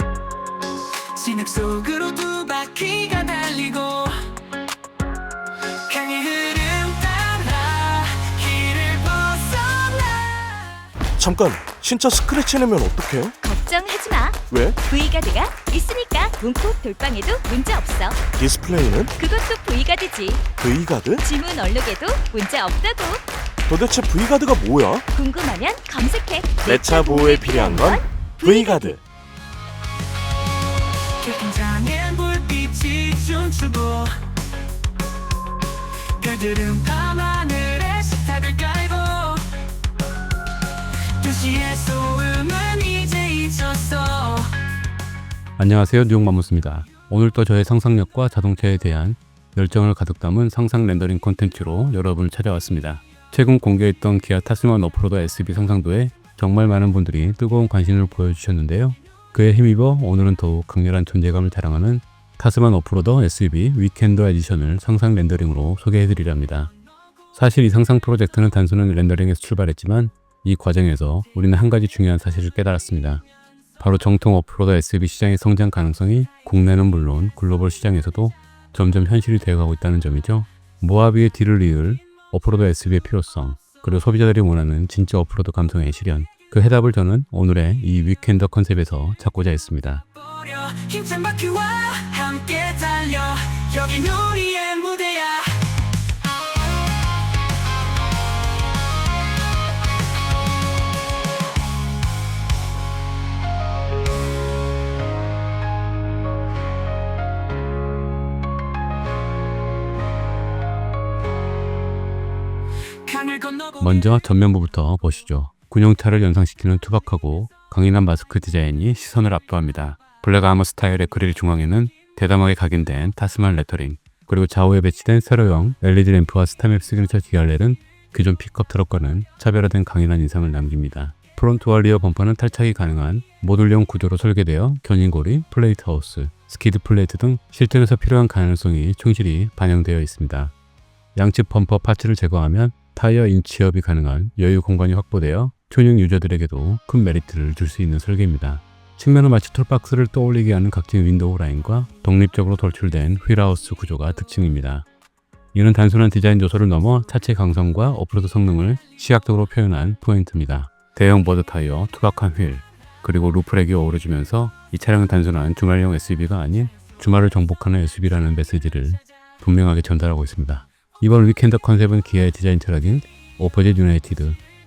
속으로 두 바퀴가 달리고 강의 흐름 따라 길을 벗어나 잠깐 진짜 스크래치 내면 어떡해? 걱정하지 마. 왜? V가드가 있으니까 문콕 돌방에도 문제 없어. 디스플레이는 그것도 V가드지. V가드? 지문 얼룩에도 문제 없다고. 도대체 V가드가 뭐야? 궁금하면 검색해. 내 차 보호에 필요한 건 V가드 교통장엔 불빛이 춤추고 별들은 밤하늘에 식탁을 깔고 도시의 소음은 이제 잊혔어 안녕하세요 뉴욕마무스입니다. 오늘 또 저의 상상력과 자동차에 대한 열정을 가득 담은 상상 렌더링 콘텐츠로 여러분을 찾아왔습니다. 최근 공개했던 기아 타스만 오프로더 SUV 상상도에 정말 많은 분들이 뜨거운 관심을 보여주셨는데요. 그에 힘입어 오늘은 더욱 강렬한 존재감을 자랑하는 타스만 오프로더 SUV 위켄더 에디션을 상상 렌더링으로 소개해드리랍니다. 사실 이 상상 프로젝트는 단순한 렌더링에서 출발했지만 이 과정에서 우리는 한 가지 중요한 사실을 깨달았습니다. 바로 정통 오프로더 SUV 시장의 성장 가능성이 국내는 물론 글로벌 시장에서도 점점 현실이 되어가고 있다는 점이죠. 모하비의 뒤를 이을 오프로더 SUV의 필요성, 그리고 소비자들이 원하는 진짜 오프로드 감성의 실현. 그 해답을 저는 오늘의 이 위켄더 컨셉에서 찾고자 했습니다. 먼저 전면부부터 보시죠. 군용차를 연상시키는 투박하고 강인한 마스크 디자인이 시선을 압도합니다. 블랙 아머 스타일의 그릴 중앙에는 대담하게 각인된 타스만 레터링, 그리고 좌우에 배치된 세로형 LED 램프와 스타맵 시그니처 디알렐은 기존 픽업 트럭과는 차별화된 강인한 인상을 남깁니다. 프론트와 리어 범퍼는 탈착이 가능한 모듈형 구조로 설계되어 견인고리, 플레이트 하우스, 스키드 플레이트 등 실전에서 필요한 가능성이 충실히 반영되어 있습니다. 양측 범퍼 파츠를 제거하면 타이어 인치업이 가능한 여유 공간이 확보되어 초능 유저들에게도 큰 메리트를 줄 수 있는 설계입니다. 측면은 마치 툴박스를 떠올리게 하는 각진 윈도우 라인과 독립적으로 돌출된 휠하우스 구조가 특징입니다. 이는 단순한 디자인 요소를 넘어 차체 강성과 오프로드 성능을 시각적으로 표현한 포인트입니다. 대형 보드 타이어, 투박한 휠, 그리고 루프렉이 어우러지면서 이 차량은 단순한 주말용 SUV가 아닌 주말을 정복하는 SUV라는 메시지를 분명하게 전달하고 있습니다. 이번 위켄더 컨셉은 기아의 디자인 철학인 오퍼짓 유나이티드,